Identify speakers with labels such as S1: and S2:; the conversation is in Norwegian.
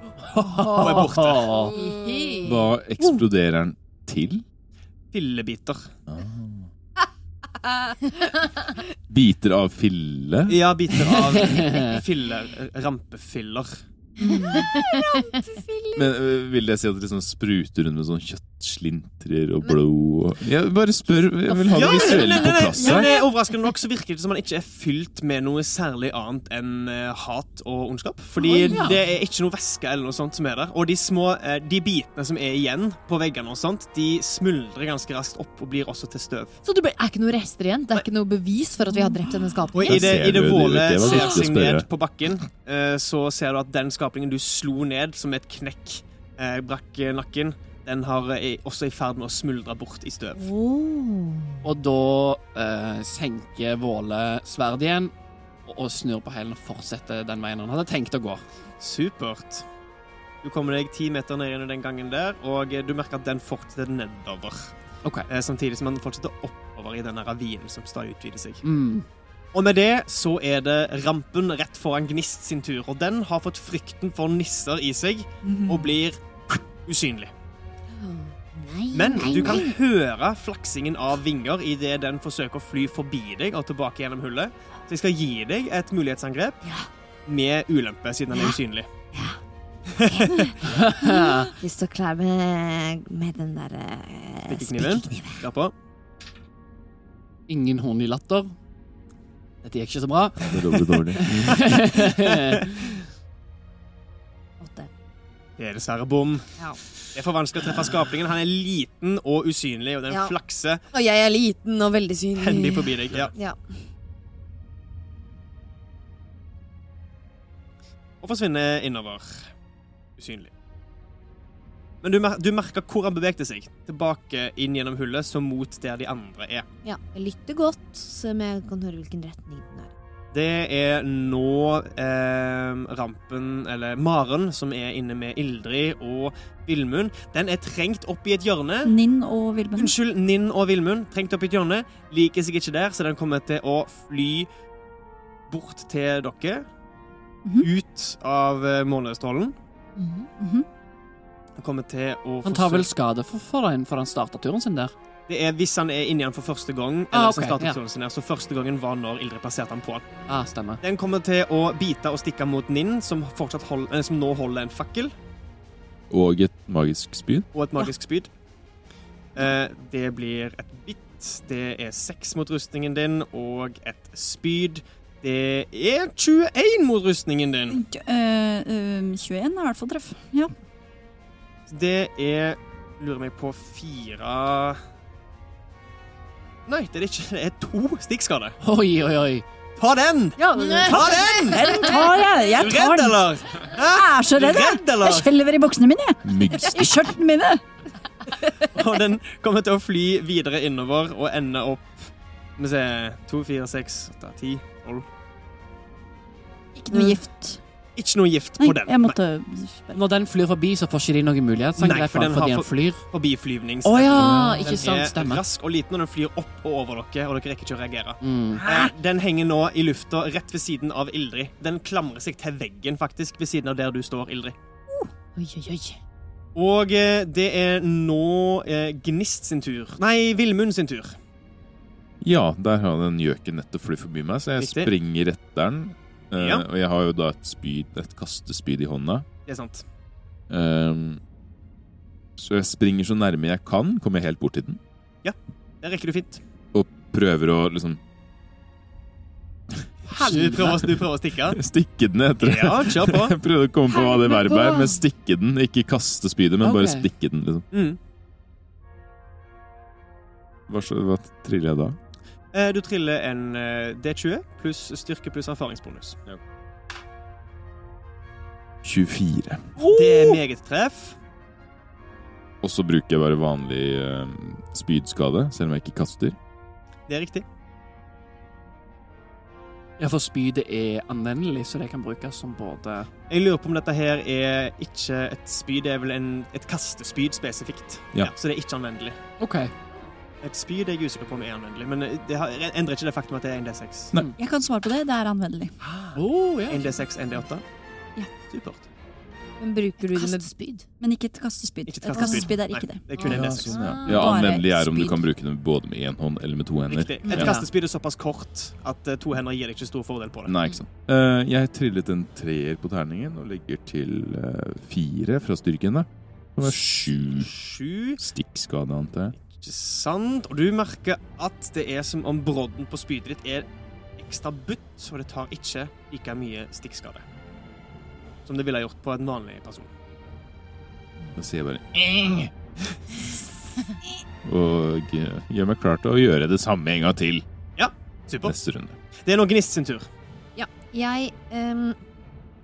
S1: Og er borte.
S2: Hva eksploderer den til?
S1: Fillebiter.
S2: Biter av fille?
S1: Ja, biter av filler, rampefiller.
S2: Men øh, Vil det si at det liksom spruter rundt med sånn kjøttslintrer og blod og Jeg bare spør. Jeg vil ha det visuelle på plass her.
S1: Men eh, overraskende nok så virker det som han ikke er fylt med noe særlig annet enn eh, hat og ondskap. Fordi
S3: Å, ja.
S1: det er ikke noe væske eller noe sånt som er der. Og de små, eh, de bitene som er igjen på veggene og sånt, de smuldrer ganske raskt opp og blir også til støv.
S4: Så det ble- er ikke noe rester igjen? Det er ikke noe bevis for at vi har drept denne
S1: Og
S4: skapningen?
S1: i
S2: Der
S1: det,
S2: ser
S1: i det
S2: du,
S1: vålet
S2: det var
S1: ser
S2: viktig å
S1: seg
S2: spørre.
S1: ned på bakken, eh, så ser du at den skapningen du slo ned som et knekk, eh, brakk eh, nakken, den har, eh, er også i ferd med å smuldre bort i støv.
S3: Og da eh, senker Våle sverdet igjen og, og snur på hælen og fortsetter den veien han hadde tenkt å gå.
S1: Supert. Du kommer deg ti meter ned gjennom den gangen der, og eh, du merker at den fortsetter nedover.
S3: Ok.
S1: Eh, Samtidig som den fortsetter oppover i denne ravinen som stadig utvider seg.
S3: Mm.
S1: Og med det så er det rampen rett foran Gnist sin tur, og den har fått frykten for nisser i seg og blir usynlig. Men du kan høre flaksingen av vinger idet den forsøker å fly forbi deg og tilbake gjennom hullet. Så jeg skal gi deg et mulighetsangrep med ulempe, siden den er usynlig.
S5: Vi står klar med, med den der eh,
S1: Spikkekniven. Ja, på.
S3: Ingen horn i latter. Dette gikk ikke så bra.
S2: Det lover dårlig.
S5: spikkekniven.
S1: Det er dessverre bom.
S5: Ja.
S1: Det er for vanskelig å treffe skapningen. Han er liten og usynlig, og den
S5: Ja.
S1: flakser
S5: Og jeg er liten og veldig
S1: hendig
S5: synlig.
S1: forbi deg. Ja.
S5: Ja.
S1: Og forsvinner innover. Usynlig. Men du, mer du merker hvor han bevegde seg. Tilbake inn gjennom hullet, så mot der de andre er.
S5: ja. Jeg lytter godt, så jeg kan høre hvilken retning den er.
S1: Det er nå eh, rampen, eller Maren, som er inne med Ildrid og Villmund. Den er trengt opp i et hjørne.
S6: Ninn og
S3: Mhm.
S6: Vilben.
S1: Unnskyld, Ninn og Vilmund trengt opp i et hjørne. Liker seg ikke der, så den kommer til å fly bort til dere.
S6: Mhm.
S1: Ut av eh, månestrålen.
S4: Mhm.
S6: Mhm.
S1: Den Kommer til å
S3: Han tar
S1: forsøke-
S3: vel skade for, for den, for han starta turen sin der.
S1: Det er Hvis han er inni den for første gang,
S3: Ah,
S1: eller
S3: ok,
S1: som startet
S3: ja.
S1: turen sin her, så første gangen var når Ildrid plasserte han på han.
S3: Ah, stemmer.
S1: Den kommer til å bite og stikke mot Ninn, som, fortsatt hold, eh, som nå holder en fakkel
S2: Og et magisk spyd.
S1: og et magisk spyd. Eh, det blir et bitt. Det er seks mot rustningen din og et spyd. Det er 21 mot rustningen din.
S6: Eh, eh, 21 er i hvert fall treff. Ja.
S1: Det er Lurer meg på fire Nei, det er det ikke. Det er to stikkskader.
S3: Oi, oi, oi.
S1: Ta den!
S6: ja
S1: Ta den!
S6: den tar jeg!
S1: Er
S6: Jeg
S1: du
S6: tar
S1: redd,
S6: den.
S1: eller? Hæ?
S6: Jeg er så
S1: Er
S6: redd,
S1: du
S6: jeg.
S1: redd,
S6: Jeg
S1: eller?
S6: skjelver i buksene mine, jeg.
S2: Myggstikk.
S6: I skjørtene mine.
S1: Og den kommer til å fly videre innover og ende opp Skal vi se To, fire, seks, åtte, ti, tolv
S6: Ikke noe gift.
S1: Ikke noe gift
S6: Mm. Nei,
S1: på den.
S6: jeg måtte
S3: Når den flyr forbi, så får ikke de noen mulighet
S1: Nei, for den har
S3: fordi han
S1: fått-
S3: flyr.
S1: Nei, Forbiflyvnings...
S3: Å ja, ikke
S1: Den
S3: sant.
S1: er
S3: Stemmer.
S1: rask og liten, og den flyr opp og over dere, og dere rekker ikke å reagere.
S3: Mm.
S1: Eh, Den henger nå i lufta rett ved siden av Ildrid. Den klamrer seg til veggen, faktisk, ved siden av der du står, Ildrid.
S4: Oi, oi, oi.
S1: Og eh, det er nå eh, Gnist sin tur. Nei, Villmund sin tur.
S2: Ja, der har den gjøken nettopp flydd forbi meg, så jeg
S1: Riktig.
S2: springer etter den. Eh,
S1: Ja.
S2: Og jeg har jo da et spyd, et kastespyd i hånda.
S1: Det er sant.
S2: Ehm, så jeg springer så nærme jeg kan, kommer helt bort til den.
S1: Det rekker du fint.
S2: Prøver å liksom
S1: Kan du prøve, å- du prøver å stikke?
S2: Stikke den etter det.
S1: Ja, kjør på.
S2: Jeg prøvde å komme på hva det
S5: Herregud.
S2: verbet er, men stikke den. Ikke kaste spydet, men bare
S3: Ok.
S2: stikke den, liksom.
S1: Mm.
S2: Hva, så- hva triller jeg da?
S1: Eh, Du triller en eh, D20 pluss styrke pluss erfaringsbonus.
S2: 24.
S1: Det
S3: Oh!
S1: er meget treff.
S2: Og så bruker jeg bare vanlig eh, spydskade, selv om jeg ikke kaster.
S1: Det er riktig.
S3: Ja, for spydet er anvendelig, så det kan brukes som både
S1: Jeg lurer på om dette her er ikke et spyd, det er vel en, et kastespyd spesifikt.
S2: Ja.
S1: så det er ikke anvendelig.
S3: OK.
S1: Et spyd er jeg usikker på om er anvendelig, men det har, endrer ikke det faktum at det er 1D6.
S6: Jeg kan svare på det. Det er anvendelig.
S3: Oh, ja.
S1: 1D6, 1D8.
S6: Ja.
S1: Supert.
S5: Men bruker du det med
S4: Kastespyd.
S6: Men ikke et kastespyd.
S1: Ikke et
S6: Et kastespyd er
S1: Nei,
S6: ikke det.
S1: Det er kun
S4: Ah,
S1: 1D6.
S2: Ja,
S4: Ah.
S2: ja
S6: Bare
S2: Anvendelig er om du
S6: spyd.
S2: kan bruke den både med én hånd eller med to hender.
S1: Riktig. Et
S2: Ja.
S1: kastespyd er såpass kort at eh, to hender gir deg ikke stor fordel på det.
S2: Nei, ikke sant. Eh, jeg trillet en treer på terningen og legger til eh, fire fra styrken. da. Det var sju
S1: Sju.
S2: stikkskade, antar jeg.
S1: Ikke sant? Og du merker at det er som om brodden på spydet ditt er ekstra butt, og det tar ikke like mye stikkskade. Som det ville ha gjort på en vanlig person.
S2: Da sier jeg bare «Ing!» Og eh, gjør meg klar til å gjøre det samme en gang til
S1: Supert.
S2: neste runde.
S1: Det er nå Gnist sin tur.
S5: Jeg ehm,